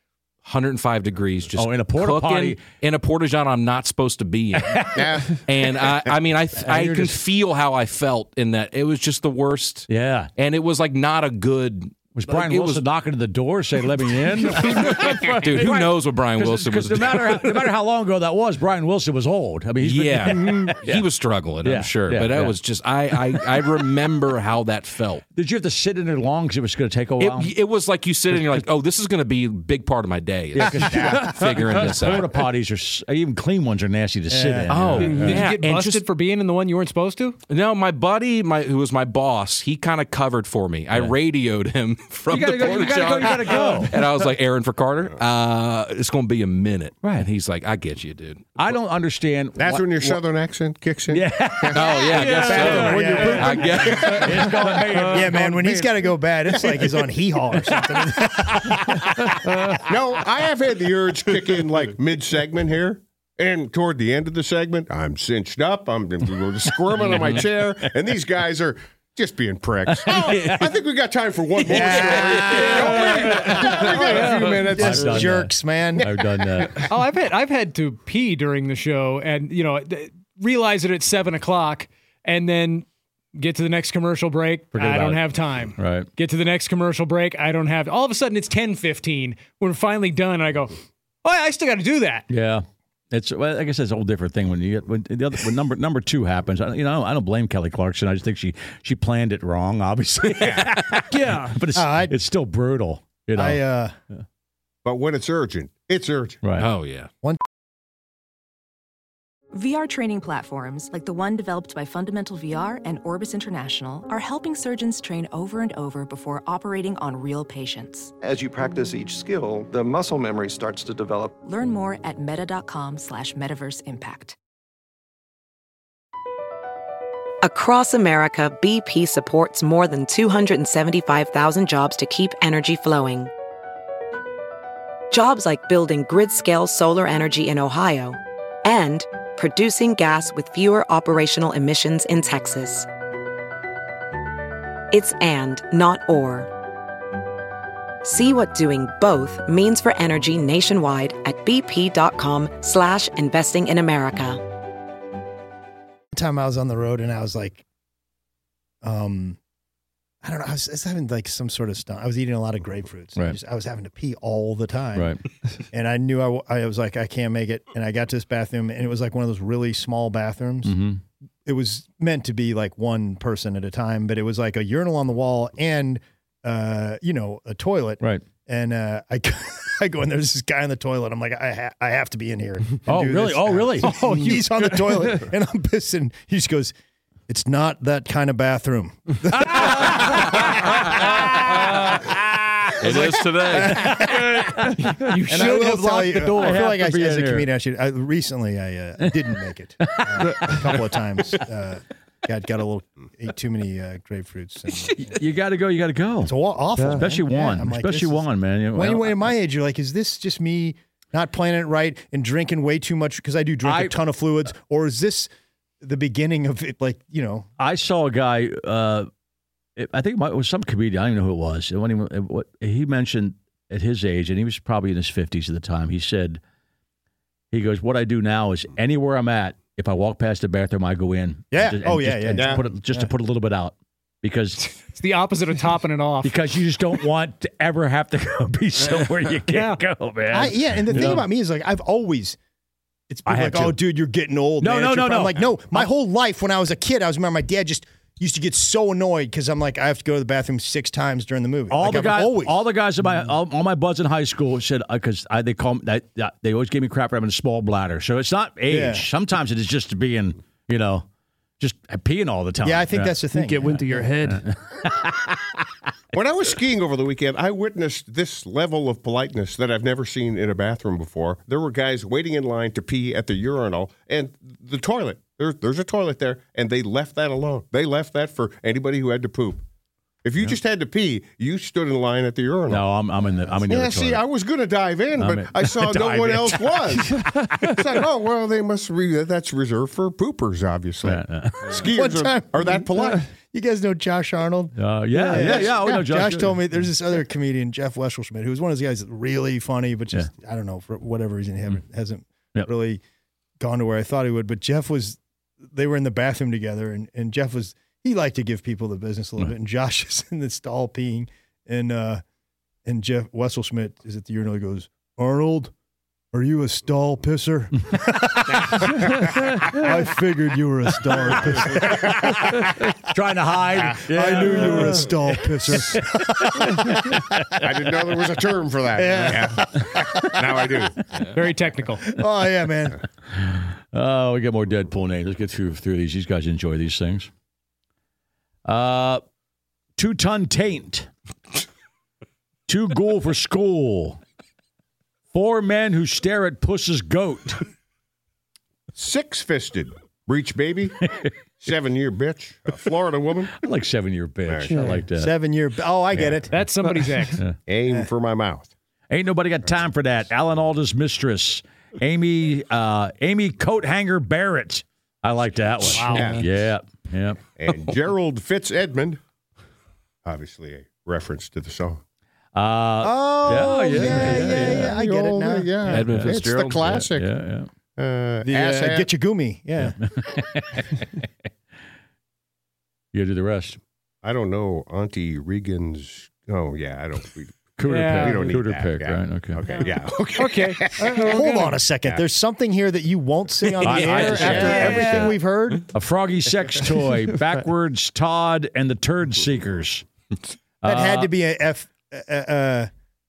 105 degrees, just Oh, in a porta cooking potty. in a porta john I'm not supposed to be in, Yeah. and I, I mean I I you're can feel how I felt in that it was just the worst, yeah. and it was like not a good. Was like, Brian it Wilson knocking at the door, saying, "Let me in"? Dude, who knows what Brian Wilson was Because no matter how, no matter how long ago that was, Brian Wilson was old. I mean, he's been- yeah. he was struggling, Yeah, I'm sure. yeah, but that yeah. was just I, I I remember how that felt. did you have to sit in it long because it was going to take a while? It, it was like you sit and you're like, oh, this is going to be a big part of my day. is figuring this Porta out. potties are s- even clean ones are nasty to sit in. Oh, Did yeah. you get and busted just, for being in the one you weren't supposed to? no, my buddy, my who was my boss, he kind of covered for me. I radioed him from You gotta the go, you porta gotta go, john. you gotta go. And I was like, Aaron for Carter, uh, it's going to be a minute. Right. And he's like, I get you, dude. I don't understand. That's why- when your southern accent kicks in. Yeah. Oh, yeah, I guess so. When you're I guess. yeah, man. When he's got to go bad, it's like he's on hee haw or something. No, I have had the urge kick in like mid segment here. And toward the end of the segment, I'm cinched up. I'm squirming on my chair. And these guys are just being pricks. Oh, I think we got time for one more story. we got a few minutes. I've done Jerks, man. that. I've done that. Oh, I've had I've had to pee during the show, and you know, th- realize it at seven o'clock, and then Get to the next commercial break. Forget I about don't it. have time. Right. Get to the next commercial break. I don't have. All of a sudden, it's ten fifteen. We're finally done, and I go, "Oh, yeah, I still got to do that." Yeah. It's well, I guess it's a whole different thing when you get when the other when number number two happens. I, you know, I don't, I don't blame Kelly Clarkson. I just think she she planned it wrong, obviously. yeah, but it's Uh, I- it's still brutal. You know, I uh, But when it's urgent, it's urgent. right? Oh yeah. VR training platforms like the one developed by Fundamental VR and Orbis International are helping surgeons train over and over before operating on real patients. As you practice each skill, the muscle memory starts to develop. Learn more at meta.com slash metaverse impact. Across America, BP supports more than 275,000 jobs to keep energy flowing. Jobs like building grid scale solar energy in Ohio and producing gas with fewer operational emissions in Texas. It's and, not or. See what doing both means for energy nationwide at bp.com slash investing in America. one time I was on the road and I was like, um, I don't know. I was, I was having like some sort of stunt. I was eating a lot of grapefruits. I Right. just- I was having to pee all the time. Right. And I knew I, w- I was like, I can't make it. And I got to this bathroom and it was like one of those really small bathrooms. Mm-hmm. It was meant to be like one person at a time, but it was like a urinal on the wall and, uh, you know, a toilet. Right. And uh, I, I go in there. There's this guy in the toilet. I'm like, I ha- I have to be in here. and Oh, do really? this. Oh, really? Oh, he's on the toilet, and I'm pissing. He just goes, "It's not that kind of bathroom." It is today. You And I should will have tell locked you, the door. I feel have like to I, be as in a here. comedian, I should. I, recently, I uh, didn't make it uh, a couple of times. Uh, got got a little ate too many uh, grapefruits. And, You got to go. You got to go. it's aw- awful, man. Especially Yeah, one. I'm like, Especially this is- one, man. You- When you well, were at my age, you're like, is this just me not playing it right and drinking way too much because I do drink a I- ton of fluids, or is this the beginning of it? Like, you know, I saw a guy. Uh, it- I think it might- it was some comedian. I don't even know who it was. It wasn't even- it- what- he mentioned at his age, and he was probably in his fifties at the time. He said, "He goes, what I do now is anywhere I'm at, if I walk past the bathroom, I go in. Yeah. And just- Oh, and yeah, just- yeah, and just yeah. put it- just to put a little bit out because It's the opposite of topping it off. because you just don't want to ever have to go be somewhere you can't go, man. I, yeah. And the You thing know? about me is like, I've always. It's I been have like, oh, to. dude, you're getting old. No, man. no, It's your no, fault." I'm no. like, no, my whole life when I was a kid, I was remember my dad just used to get so annoyed because I'm like, I have to go to the bathroom six times during the movie. All Like, the I've guys, always- Mm. all the guys in my, all, all my buds in high school said because I they call that they always gave me crap for having a small bladder. So it's not age. Yeah. Sometimes it is just being, you know, just peeing all the time. yeah, I think that's the thing. Get into your head. When I was skiing over the weekend, I witnessed this level of politeness that I've never seen in a bathroom before. There were guys waiting in line to pee at the urinal and the toilet. There, there's a toilet there, and they left that alone. They left that for anybody who had to poop. If you just had to pee, you stood in line at the urinal. No, I'm, I'm in the I'm in the Yeah, other see, toilet. I was going to dive in, I'm but in- I saw no Dive one in. else was. it's like, oh, well, they must re- that's reserved for poopers, obviously. One Skiers time- are, are that polite. You guys know Josh Arnold? Uh, yeah, yeah, yeah. Oh, no, Josh, Josh told me there's this other comedian, Jeff Wesselschmidt, who's one of those guys that's really funny, but just I don't know for whatever reason he haven't, hasn't Mm. Yep. really gone to where I thought he would. But Jeff was, they were in the bathroom together, and and Jeff was he liked to give people the business a little bit, and Josh is in the stall peeing, and uh, and Jeff Wesselschmidt is at the urinal. He goes, Arnold. Are you a stall pisser? I figured you were a stall pisser. trying to hide. I knew you were a stall pisser. I didn't know there was a term for that. Yeah. now I do. Very technical. oh yeah, man. Oh, we got more Deadpool names. Let's get through through these. These guys enjoy these things. Uh, two ton taint, two ghoul for school, four men who stare at puss's goat. Six fisted breech baby, seven year bitch, a Florida woman. I like seven year bitch. I like that. Seven year. Oh, I get it. That's somebody's ex. Aim for my mouth. Ain't nobody got time for that. Alan Alda's mistress, Amy uh, Amy Coat Hanger Barrett. I like that one. Wow. Yeah. Yeah. And Gerald Fitz Edmund, obviously a reference to the song. Uh, oh, yeah, yeah, yeah, I get it now. Yeah. Edmund it's the Fitzgerald. classic. yeah, yeah. Uh, The, ass uh, hat. get your gumi. Yeah. You got to do the rest. I don't know Auntie Regan's. Oh yeah, I don't. We, Cooter yeah. pick. We don't need Cooter that. Uh, pick, yeah. right? Okay. Okay. Yeah. Okay. Hold on a second. Yeah. There's something here that you won't see on the I- I air after understand. Yeah. everything we've heard. A froggy sex toy, backwards Todd and the turd seekers. That had Uh, to be a F, uh, uh,